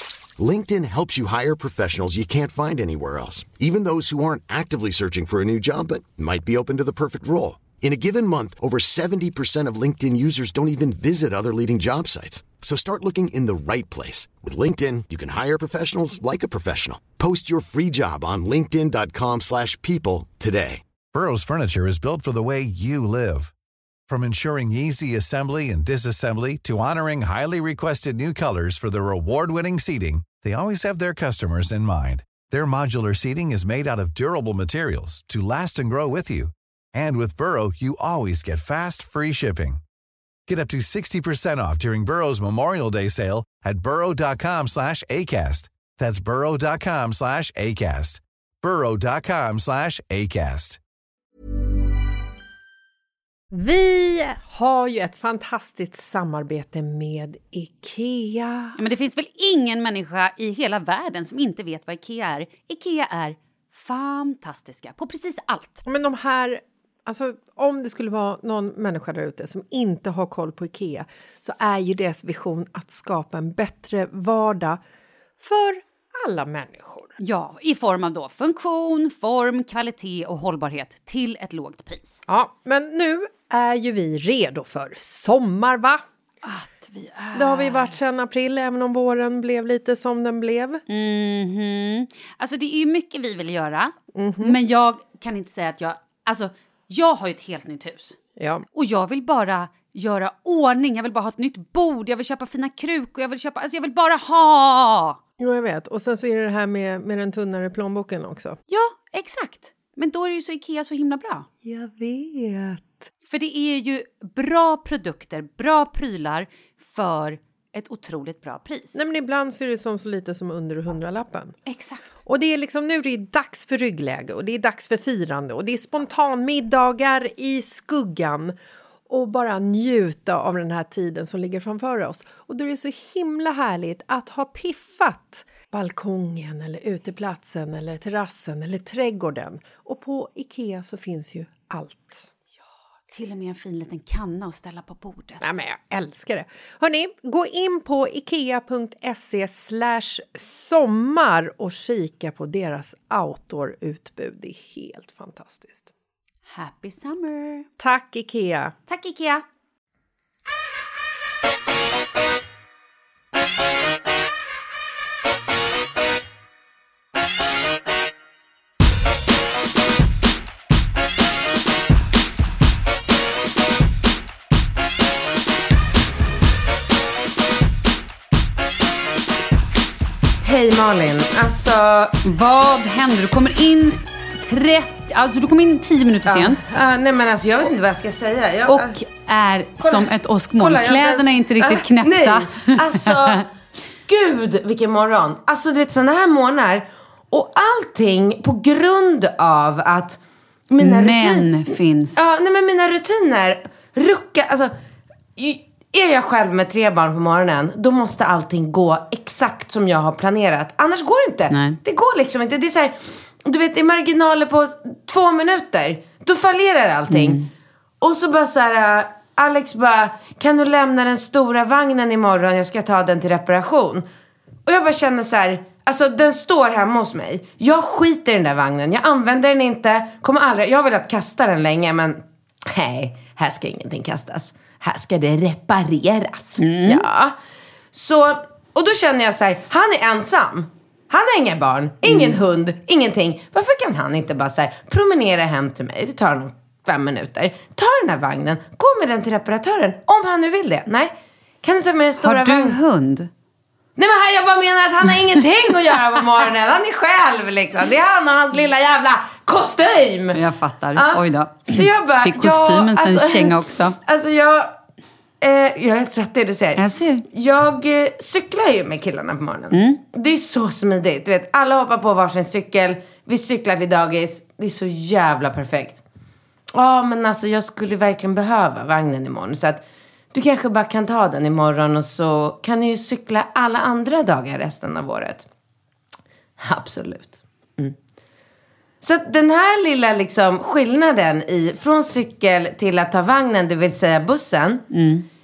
LinkedIn helps you hire professionals you can't find anywhere else, even those who aren't actively searching for a new job but might be open to the perfect role. In a given month, over 70% of LinkedIn users don't even visit other leading job sites. So start looking in the right place. With LinkedIn, you can hire professionals like a professional. Post your free job on linkedin.com slash people today. Burrow's furniture is built for the way you live. From ensuring easy assembly and disassembly to honoring highly requested new colors for their award-winning seating, they always have their customers in mind. Their modular seating is made out of durable materials to last and grow with you. And with Burrow, you always get fast, free shipping. Get up to 60% off during Burrow's Memorial Day sale at burrow.com slash ACAST. That's burrow.com slash ACAST. burrow.com slash ACAST. Vi har ju ett fantastiskt samarbete med IKEA. Ja, men det finns väl ingen människa i hela världen som inte vet vad IKEA är. IKEA är fantastiska på precis allt. Men de här, alltså om det skulle vara någon människa där ute som inte har koll på IKEA så är ju deras vision att skapa en bättre vardag för alla människor. Ja, i form av då funktion, form, kvalitet och hållbarhet till ett lågt pris. Ja, men nu är ju vi redo för sommar, va? Att vi är... Det har vi varit sedan april, även om våren blev lite som den blev. Mhm. Alltså det är ju mycket vi vill göra, men jag kan inte säga att jag... Alltså, jag har ju ett helt nytt hus. Ja. Och jag vill bara göra ordning, jag vill bara ha ett nytt bord, jag vill köpa fina krukor, jag vill köpa... Alltså jag vill bara ha! Jo, jag vet. Och sen så är det det här med, med den tunnare plånboken också. Ja, exakt. Men då är ju så Ikea så himla bra. Jag vet. För det är ju bra produkter, bra prylar för ett otroligt bra pris. Nej, men ibland så är det som så lite som under hundralappen. Exakt. Och det är liksom nu är det dags för ryggläge och det är dags för firande och det är spontanmiddagar i skuggan och bara njuta av den här tiden som ligger framför oss. Och då är det så himla härligt att ha piffat balkongen eller uteplatsen eller terrassen eller trädgården. Och på Ikea så finns ju allt. Till och med en fin liten kanna att ställa på bordet. Ja, men jag älskar det. Hörni, gå in på ikea.se sommar och kika på deras outdoor-utbud. Det är helt fantastiskt. Happy summer! Tack, Ikea! Tack Ikea! Alltså... Vad händer? Du kommer in 30... Alltså du kommer in 10 minuter sent. Ja, nej men alltså jag vet inte vad jag ska säga. Jag, Och är som ett åskmoln. Kolla, Kläderna är inte riktigt Äh, knäppta. Nej, alltså gud vilken morgon. Alltså du vet sådana här morgnar och allting på grund av att mina rutiner... Men finns. Ja, nej men mina rutiner ruckar, alltså är jag själv med tre barn på morgonen, då måste allting gå exakt som jag har planerat. Annars går det inte. Nej. Det går liksom inte. Det är så här, du vet, i marginaler på två minuter, då fallerar allting. Mm. Och så bara så här, äh, Alex bara, kan du lämna den stora vagnen imorgon? Jag ska ta den till reparation. Och jag bara känner så här, alltså den står hemma hos mig. Jag skiter i den där vagnen, jag använder den inte, kommer aldrig, jag har velat kasta den länge men nej, här ska ingenting kastas. Här ska det repareras. Ja. Så, och då känner jag så här, han är ensam. Han har inga barn, ingen hund, ingenting. Varför kan han inte bara så här, promenera hem till mig? Det tar nog fem minuter. Ta den här vagnen, gå med den till reparatören. Om han nu vill det. Nej. Kan du ta med den stora Har du vagnen? hund? Nej men jag bara menar att han har ingenting att göra på morgonen. Han är själv liksom. Det är han och hans lilla jävla kostym! Jag fattar. Ja. Oj då. Så jag bara, Fick ja, kostymen sen alltså- känga också. Alltså jag, eh, jag är helt svettig du ser. Jag ser. Jag eh, cyklar ju med killarna på morgonen. Mm. Det är så smidigt. Du vet, alla hoppar på varsin cykel. Vi cyklar till dagis. Det är så jävla perfekt. Ja, men alltså jag skulle verkligen behöva vagnen imorgon. Så att du kanske bara kan ta den imorgon och så kan ni ju cykla alla andra dagar resten av året. Absolut. Mm. Så den här lilla liksom skillnaden i från cykel till att ta vagnen, det vill säga bussen,